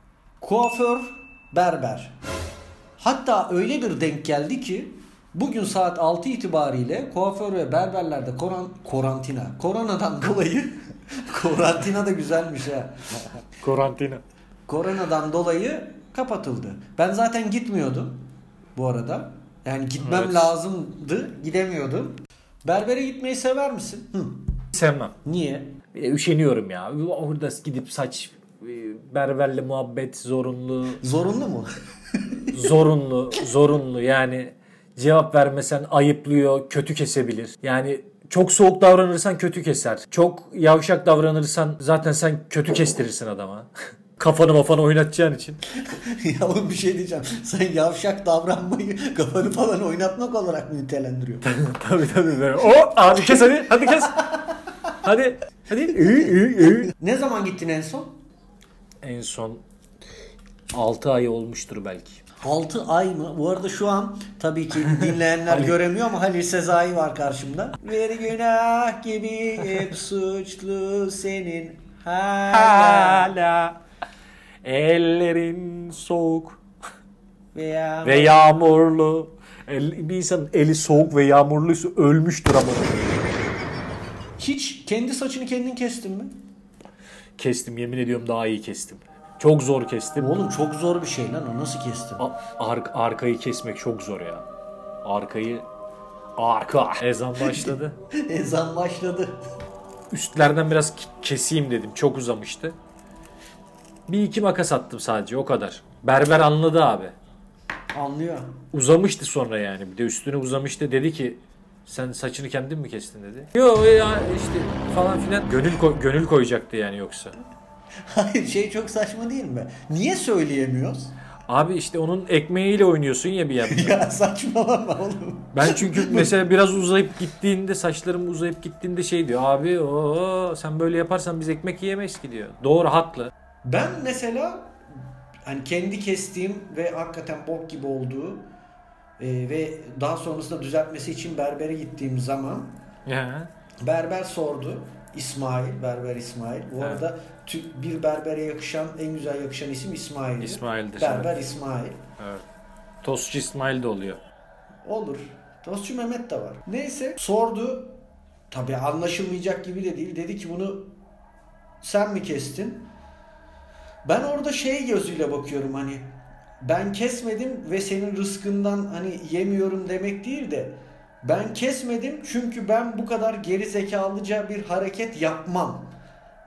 kuaför berber. Hatta öyle bir denk geldi ki bugün saat 6 itibariyle kuaför ve berberlerde koran, karantina. Koronadan dolayı karantina da güzelmiş ha. Karantina. Koronadan dolayı kapatıldı. Ben zaten gitmiyordum bu arada. Yani gitmem Evet. lazımdı, gidemiyordum. Berbere gitmeyi sever misin? Hı. Sevmem. Niye? Bir de üşeniyorum ya. Orada gidip saç e, berberle muhabbet zorunlu. Zorunlu mu? Zorunlu, zorunlu. Yani cevap vermesen ayıplıyor, kötü kesebilir. Yani çok soğuk davranırsan kötü keser. Çok yavşak davranırsan zaten sen kötü kestirirsin adama. Kafanı mafanı oynatacağın için. ya oğlum bir şey diyeceğim. Sen yavşak davranmayı kafanı falan oynatmak olarak mı nitelendiriyorsun? tabii tabii böyle. O abi kes hadi. Hadi kes. Hadi. Hadi. Ü, ü, ü. ne zaman gittin en son? En son 6 ay olmuştur belki. 6 ay mı? Bu arada şu an tabii ki dinleyenler göremiyor ama Halil Sezai var karşımda. Bir günah gibi hep suçlu senin hala. Hala ellerin soğuk Veya ve yağmurlu. El- bir insanın eli soğuk ve yağmurluysa ölmüştür ama. hiç kendi saçını kendin kestin mi? Kestim yemin ediyorum daha iyi kestim. Çok zor kestim. Oğlum çok zor bir şey lan o nasıl kestin? A- ar- arkayı kesmek çok zor ya. Arkayı Arka. Ezan başladı. Ezan başladı. üstlerden biraz k- keseyim dedim. Çok uzamıştı. Bir iki makas attım sadece o kadar. Berber anladı abi. Anlıyor. Uzamıştı sonra yani. Bir de üstüne uzamıştı. Dedi ki sen saçını kendin mi kestin dedi. Yo ya işte falan filan. Gönül ko- gönül koyacaktı yani yoksa. Hayır şey çok saçma değil mi? Niye söyleyemiyoruz? Abi işte onun ekmeğiyle oynuyorsun ya bir yandan. ya saçmalama oğlum. Ben çünkü mesela biraz uzayıp gittiğinde saçlarım uzayıp gittiğinde şey diyor. Abi o sen böyle yaparsan biz ekmek yiyemeyiz ki diyor. Doğru haklı. Ben mesela hani kendi kestiğim ve hakikaten bok gibi olduğu e, ve daha sonrasında düzeltmesi için berbere gittiğim zaman Ya. berber sordu. İsmail, berber İsmail. Bu Evet. arada tü- bir berbere yakışan, en güzel yakışan isim İsmail'dir. İsmail'dir. Berber İsmail. Evet. Tostçu İsmail de oluyor. Olur. Tostçu Mehmet de var. Neyse sordu. Tabi anlaşılmayacak gibi de değil. Dedi ki bunu sen mi kestin? Ben orada şey gözüyle bakıyorum hani ben kesmedim ve senin rızkından hani yemiyorum demek değil de ben kesmedim çünkü ben bu kadar geri zekalıca bir hareket yapmam